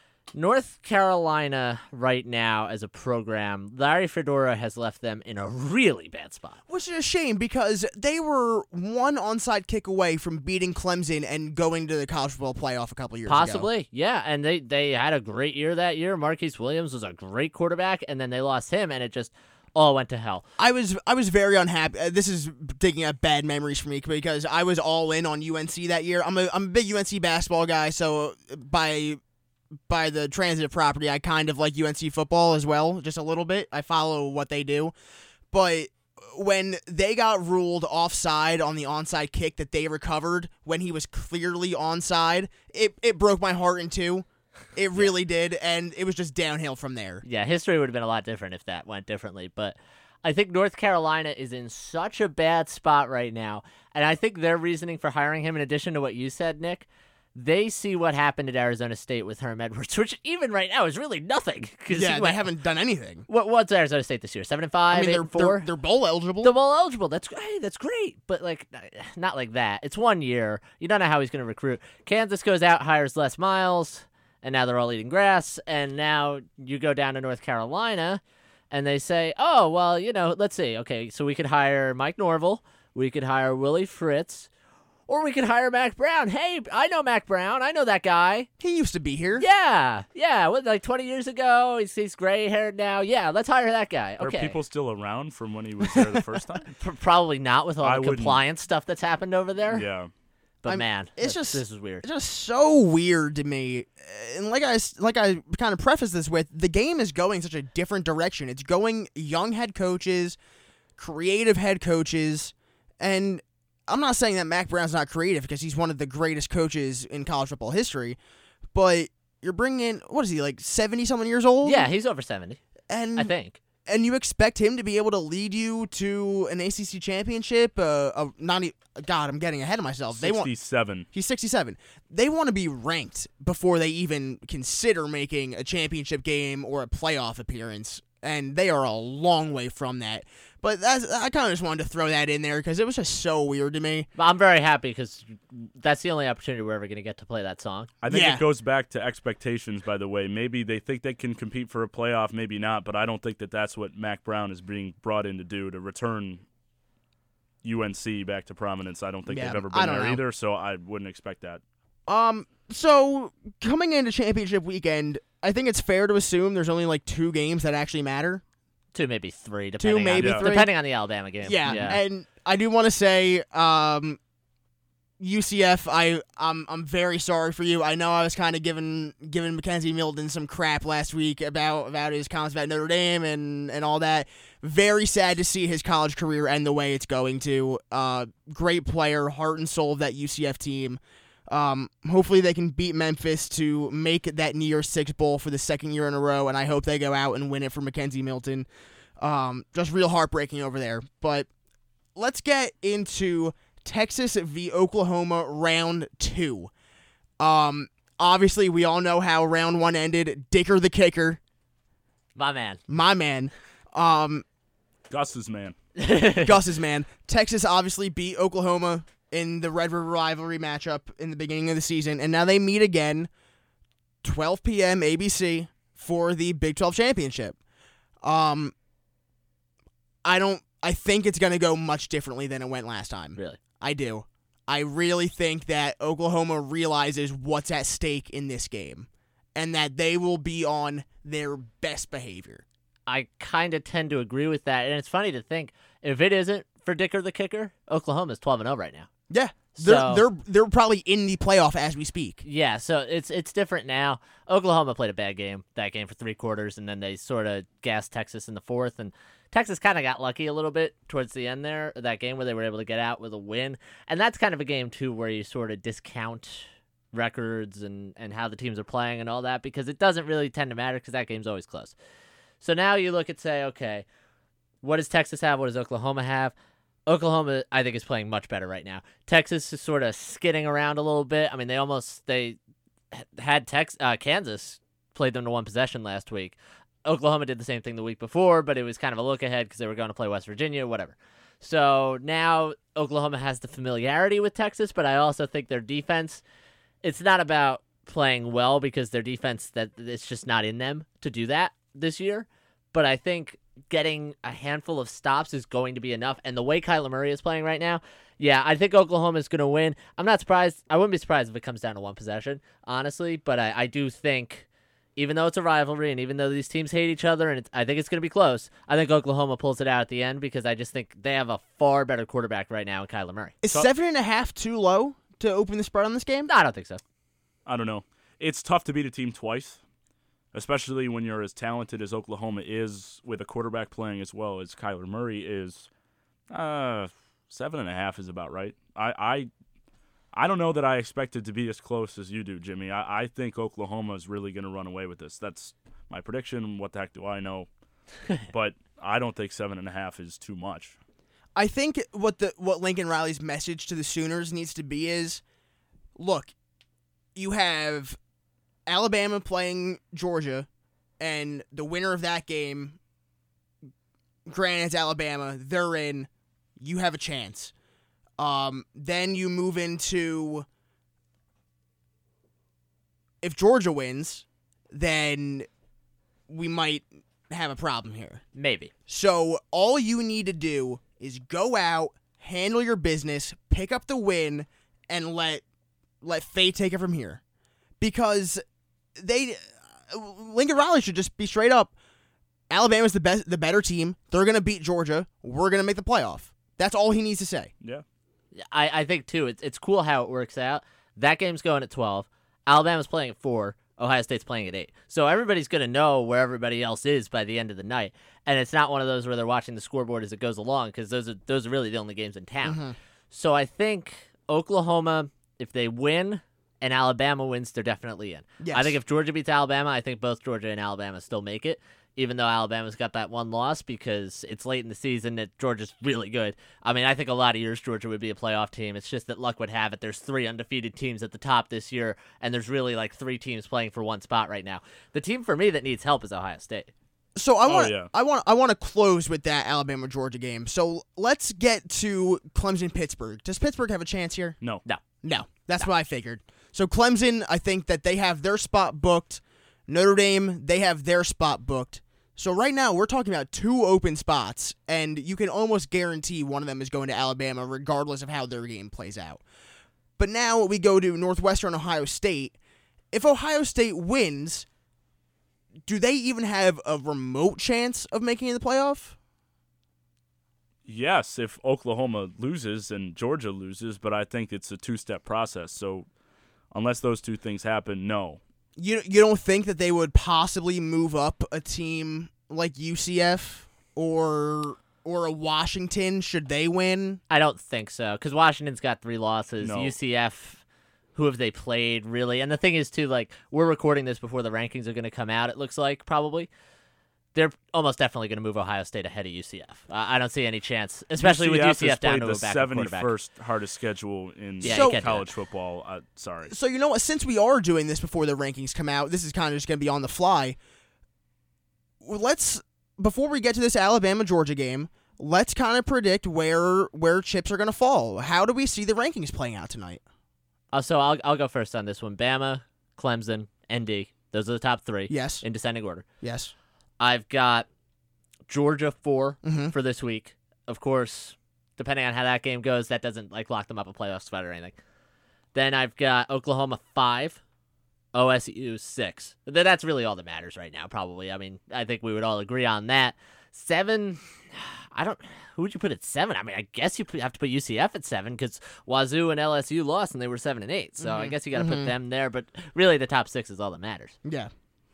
North Carolina right now as a program, Larry Fedora has left them in a really bad spot. Which is a shame because they were one onside kick away from beating Clemson and going to the college football playoff a couple years ago. Possibly, yeah. And they they had a great year that year. Marquise Williams was a great quarterback, and then they lost him, and it just all went to hell. I was I was very unhappy. Uh, this is digging up bad memories for me because I was all in on UNC that year. I'm a I'm a big UNC basketball guy, so by by the transitive property, I kind of like UNC football as well, just a little bit. I follow what they do, but when they got ruled offside on the onside kick that they recovered when he was clearly onside, it it broke my heart in two. It really did, and it was just downhill from there. Yeah, history would have been a lot different if that went differently, but I think North Carolina is in such a bad spot right now, and I think their reasoning for hiring him, in addition to what you said, Nick, they see what happened at Arizona State with Herm Edwards, which even right now is really nothing. Yeah, he they haven't done anything. What what's Arizona State this year? Seven and five, I mean, they're, they're four. they're bowl eligible. They're bowl eligible. That's hey, that's great, but like not like that. It's one year. You don't know how he's going to recruit. Kansas goes out, hires Les Miles, and now they're all eating grass. And now you go down to North Carolina, and they say, oh well, you know, let's see. Okay, so we could hire Mike Norvell, we could hire Willie Fritz, or we could hire Mack Brown. Hey, I know Mack Brown. I know that guy. he used to be here. Yeah, yeah. What, like 20 years ago, he's, he's gray haired now. Yeah, let's hire that guy. Are Okay. people still around from when he was there the first time? P- probably not with all I the wouldn't- compliance stuff that's happened over there. yeah. But I'm- man, it's just- this is weird. It's just so weird to me. And like I like I kind of preface this with, the game is going such a different direction. It's going young head coaches, creative head coaches, and I'm not saying that Mack Brown's not creative because he's one of the greatest coaches in college football history, but you're bringing in what is he like 70 something years old? Yeah, he's over 70, and I think. And you expect him to be able to lead you to an ACC championship. Uh, not e- God, I'm getting ahead of myself. They want 67. He's 67. They want to be ranked before they even consider making a championship game or a playoff appearance, and they are a long way from that. But that's, I kind of just wanted to throw that in there because it was just so weird to me. I'm very happy because that's the only opportunity we're ever going to get to play that song. I think Yeah. it goes back to expectations, by the way. Maybe they think they can compete for a playoff, maybe not, but I don't think that that's what Mack Brown is being brought in to do to return UNC back to prominence. I don't think Yeah, they've ever been there know. either, so I wouldn't expect that. Um, so coming into championship weekend, I think it's fair to assume there's only like two games that actually matter. Two, maybe three, depending maybe on, three. depending on the Alabama game. Yeah, yeah. and I do want to say, um, UCF, I I'm I'm very sorry for you. I know I was kind of giving giving McKenzie Milton some crap last week about about his comments about Notre Dame and and all that. Very sad to see his college career end the way it's going to. Uh, great player, heart and soul of that UCF team. Um, hopefully they can beat Memphis to make that New Year's Six bowl for the second year in a row, and I hope they go out and win it for McKenzie Milton. Um, just real heartbreaking over there. But let's get into Texas v Oklahoma round two. Um, obviously we all know how round one ended. Dicker the kicker, My man. my man. Um, Gus's man. Gus's man. Texas obviously beat Oklahoma in the Red River rivalry matchup in the beginning of the season, and now they meet again, 12 p.m. ABC for the Big 12 championship. Um, I don't. I think it's going to go much differently than it went last time. Really. I do. I really think that Oklahoma realizes what's at stake in this game, and that they will be on their best behavior. I kind of tend to agree with that. And it's funny to think if it isn't for Dicker the kicker, Oklahoma's 12 and 0 right now. Yeah, They're So- they're they're probably in the playoff as we speak. Yeah, so it's it's different now. Oklahoma played a bad game that game for three quarters, and then they sort of gassed Texas in the fourth, and Texas kind of got lucky a little bit towards the end there that game where they were able to get out with a win, and that's kind of a game too where you sort of discount records and and how the teams are playing and all that because it doesn't really tend to matter because that game's always close. So now you look at say, okay, what does Texas have? What does Oklahoma have? Oklahoma, I think, is playing much better right now. Texas is sort of skidding around a little bit. I mean, they almost they had Tex uh, Kansas played them to one possession last week. Oklahoma did the same thing the week before, but it was kind of a look ahead because they were going to play West Virginia, whatever. So now Oklahoma has the familiarity with Texas, but I also think their defense. It's not about playing well because their defense that it's just not in them to do that this year. But I think getting a handful of stops is going to be enough. And the way Kyler Murray is playing right now, yeah, I think Oklahoma is going to win. I'm not surprised. I wouldn't be surprised if it comes down to one possession, honestly. But I, I do think, even though it's a rivalry and even though these teams hate each other and it's, I think it's going to be close, I think Oklahoma pulls it out at the end because I just think they have a far better quarterback right now in Kyler Murray. Is So- seven and a half too low to open the spread on this game? I don't think so. I don't know. It's tough to beat a team twice, especially when you're as talented as Oklahoma is with a quarterback playing as well as Kyler Murray is. Uh, seven and a half is about right. I, I, I don't know that I expected to be as close as you do, Jimmy. I, I think Oklahoma is really going to run away with this. That's my prediction. What the heck do I know? but I don't think seven and a half is too much. I think what the what Lincoln Riley's message to the Sooners needs to be is, look, you have Alabama playing Georgia, and the winner of that game, granted it's Alabama, they're in. You have a chance. Um, then you move into if Georgia wins, then we might have a problem here. Maybe. So all you need to do is go out, handle your business, pick up the win, and let let fate take it from here. Because they Lincoln Riley should just be straight up. Alabama's the best, the better team. They're gonna beat Georgia. We're gonna make the playoff. That's all he needs to say. Yeah. I, I think too. It's it's cool how it works out. That game's going at twelve. Alabama's playing at four. Ohio State's playing at eight. So everybody's going to know where everybody else is by the end of the night, and it's not one of those where they're watching the scoreboard as it goes along because those are those are really the only games in town. Mm-hmm. So I think Oklahoma, if they win and Alabama wins, they're definitely in. Yes. I think if Georgia beats Alabama, I think both Georgia and Alabama still make it. Even though Alabama's got that one loss because it's late in the season that Georgia's really good. I mean, I think a lot of years Georgia would be a playoff team. It's just that luck would have it. There's three undefeated teams at the top this year, and there's really like three teams playing for one spot right now. The team for me that needs help is Ohio State. So I Oh, want yeah. I want I want to close with that Alabama Georgia game. So let's get to Clemson Pittsburgh. Does Pittsburgh have a chance here? No. No. No, that's what I figured. So Clemson, I think that they have their spot booked. Notre Dame, they have their spot booked. So right now we're talking about two open spots, and you can almost guarantee one of them is going to Alabama, regardless of how their game plays out. But now we go to Northwestern Ohio State. If Ohio State wins, do they even have a remote chance of making the playoff? Yes, if Oklahoma loses and Georgia loses, but I think it's a two-step process. So unless those two things happen, no. You you don't think that they would possibly move up a team like UCF or or a Washington should they win? I don't think so because Washington's got three losses. No. UCF, who have they played really? And the thing is too, like we're recording this before the rankings are going to come out. It looks like probably they're almost definitely going to move Ohio State ahead of UCF. I I don't see any chance, especially with UCF down to the a backup quarterback. seventy-first hardest schedule in Yeah, you college football. Uh, sorry. So you know what? Since we are doing this before the rankings come out, this is kind of just going to be on the fly. Let's before we get to this Alabama Georgia game, let's kind of predict where where chips are going to fall. How do we see the rankings playing out tonight? Uh, so I'll I'll go first on this one. Bama, Clemson, ND. Those are the top three Yes. in descending order. Yes. I've got Georgia 4 Mhm. for this week. Of course, depending on how that game goes, that doesn't like lock them up a playoff spot or anything. Then I've got Oklahoma five, OSU six. That's really all that matters right now. Probably. I mean, I think we would all agree on that. Seven. I don't. Who would you put at seven? I mean, I guess you have to put UCF at seven because Wazoo and LSU lost and they were seven and eight. So I guess you got to put them there. But really, the top six is all that matters. Yeah.